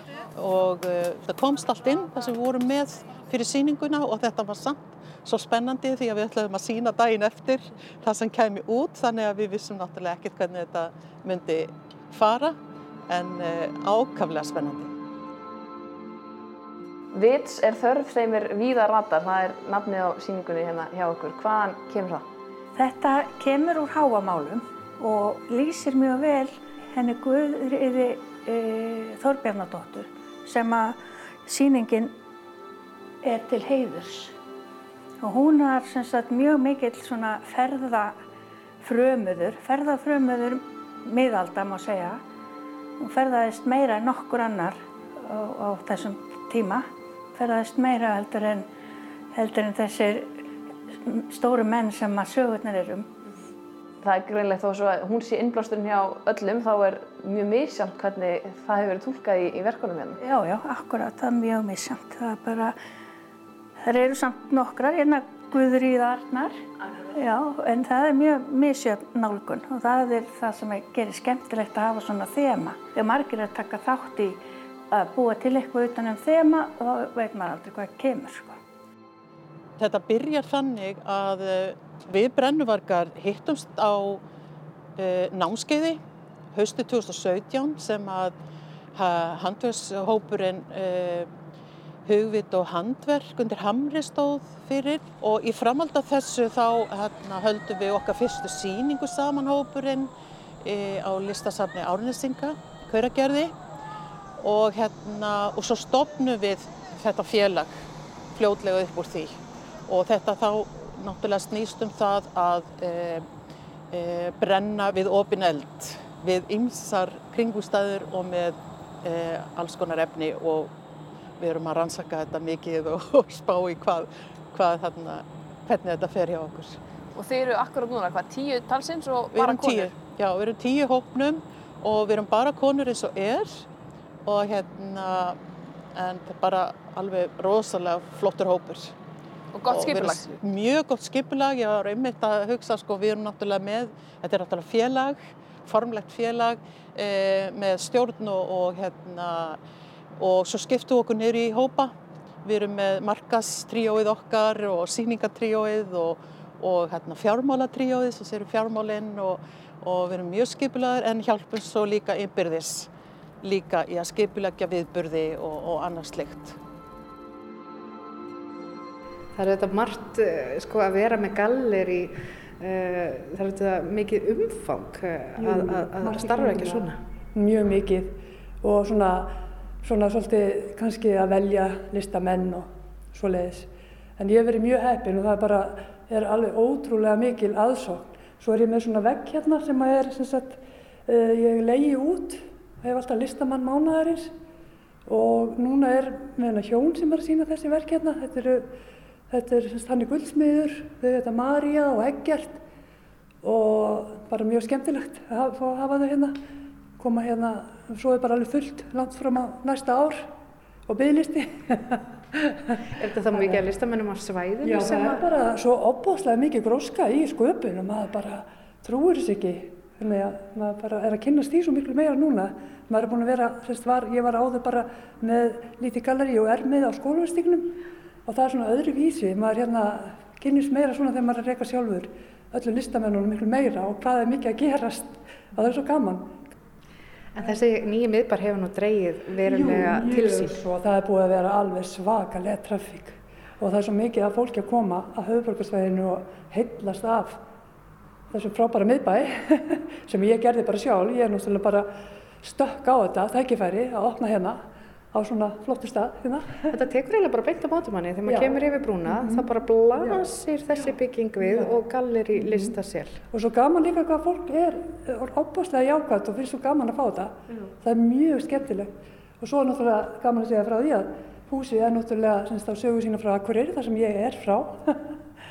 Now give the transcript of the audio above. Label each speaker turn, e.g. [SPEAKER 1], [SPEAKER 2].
[SPEAKER 1] og það komst allt inn þar sem við vorum með fyrir síninguna og þetta var samt svo spennandi því að við ætlaðum að sína daginn eftir það sem kemi út þannig að við vissum náttúrulega ekkert hvernig þetta myndi fara en uh, ákaflega spennandi.
[SPEAKER 2] Vits er þörf sem er víða ratar, það er nafnið á síningunni hérna hjá okkur. Hvaðan kemur það?
[SPEAKER 3] Þetta kemur úr háamálum og lýsir mjög vel henni Guðriði e, Þorbjarnadóttur sem að síningin er til heiðurs og hún er sagt, mjög mikill ferðafrömuður, ferðafrömuður miðalda má segja. Hún ferðaðist meira en nokkur annar á, á þessum tíma, ferðaðist meira heldur en, heldur en þessir stóru menn sem að sögurnar erum.
[SPEAKER 2] Það er greinlegt þó að hún sé innblásturinn hjá öllum, þá er mjög misjamt hvernig það hefur verið tólkað í, í verkunum hérna.
[SPEAKER 3] Já, já, akkurat, það er mjög misjamt. Það er bara Það eru samt nokkrar, hérna Guðrýðarnar, já, en það er mjög misjöfn nálgun og það er það sem gerir skemmtilegt að hafa svona þema. Þegar margir er að taka þátt í að búa til eitthvað utan um þema, þá veit maður aldrei hvað kemur. Sko.
[SPEAKER 1] Þetta byrjar þannig að eh, við brennuvargar hittumst á uh, námskeiði haustu 2017 sem að handverkshópurinn uh, hugvit og handverk undir Hamri stóð fyrir og í framhald af þessu þá hérna, höldum við okkar fyrstu síningu saman hópurinn e, á listasafni Árnesinga, Kauragerði. Og, hérna, og svo stopnum við þetta félag fljóðlega upp úr því. Og þetta þá náttúrulega snýst um það að e, e, brenna við opin eld við ymsar kringústæður og með e, alls konar efni og við erum að rannsaka þetta mikið og, og spá í hvað, hvað þarna, hvernig þetta fer hjá okkur.
[SPEAKER 2] Og þeir eru akkurat núna hvað, tíu talsins og bara konur?
[SPEAKER 1] Tíu, já, við erum tíu hópnum og við erum bara konur eins og er og hérna, en þetta er bara alveg rosalega flottur hópur.
[SPEAKER 2] Og gott skipulag?
[SPEAKER 1] Mjög gott skipulag, ég var einmitt að hugsa, sko, við erum náttúrulega með, þetta er náttúrulega félag, formlegt félag eh, með stjórn og, og hérna, og svo skiptum við okkur niður í hópa. Við erum með markastríóið okkar og síningatríóið og, og hérna, fjármálatríóið sem séum fjármálinn og, og við erum mjög skipilagur en hjálpum svo líka innbyrðis líka í að skipilegja viðburði og, og annars slikt.
[SPEAKER 4] Það er þetta margt eh, sko, að vera með gallir í uh, það er þetta mikið umfang uh, að, að, að starfa ekki svona.
[SPEAKER 5] Mjög mikið og svona svona svolítið kannski að velja listamenn og svo leiðis. En ég hef verið mjög heppin og það er bara, er alveg ótrúlega mikil aðsókn. Svo er ég með svona vegg hérna sem að er, sem sagt, uh, ég leiði út, hef alltaf listamann mánadarins og núna er með hérna hjón sem er að sína þessi verk hérna. Þetta eru, þetta er sem sagt hann í guldsmiður, þau heita Marja og Eggert og bara mjög skemmtilegt að hafa þau hérna koma hérna, svo er bara alveg fullt langt fram á næsta ár og bygglisti.
[SPEAKER 4] Er þetta þá mikið að listamennum á svæðinu?
[SPEAKER 5] Já, það er bara svo opbóðslega mikið gróska í sköpun og maður bara trúir þess ekki. Þannig að maður bara er að kynast því svo miklu meira núna. Maður er búin að vera, sérst, var, ég var áður bara með lítið galleri og ermið á skólaverstignum og það er svona öðru vísi. Maður hérna kynist meira svona þegar maður er að reyka sjálfur öllu listamennunum miklu meira og hvað er mikið að gerast. Það er svo gaman.
[SPEAKER 4] En þessi nýju miðbar hefur nú dreyið verulega
[SPEAKER 5] Jú,
[SPEAKER 4] til sín.
[SPEAKER 5] svo. Það er búið að vera alveg svakalega trafík og það er svo mikið að fólki að koma að höfuborgarsvæðinu og heillast af þessum frábæra miðbæ sem ég gerði bara sjálf. Ég er náttúrulega bara stökk á þetta, tækifæri að opna hérna á svona flottu stað hérna.
[SPEAKER 4] Þetta tekur eiginlega bara beint á mótumanni. Þegar maður
[SPEAKER 5] Já. Mhm.
[SPEAKER 4] kemur yfir brúna, þá bara blasir þessi bygging við og galleri lista sér.
[SPEAKER 5] Og svo gaman líka hvað fólk er ábúrslega jákvæmt og finnst svo gaman að fá þetta. Það er mjög skemmtilegt. Og svo er náttúrulega gaman að segja frá því að húsið er náttúrulega semst á sögu sína frá Akureyri, þar sem ég er frá.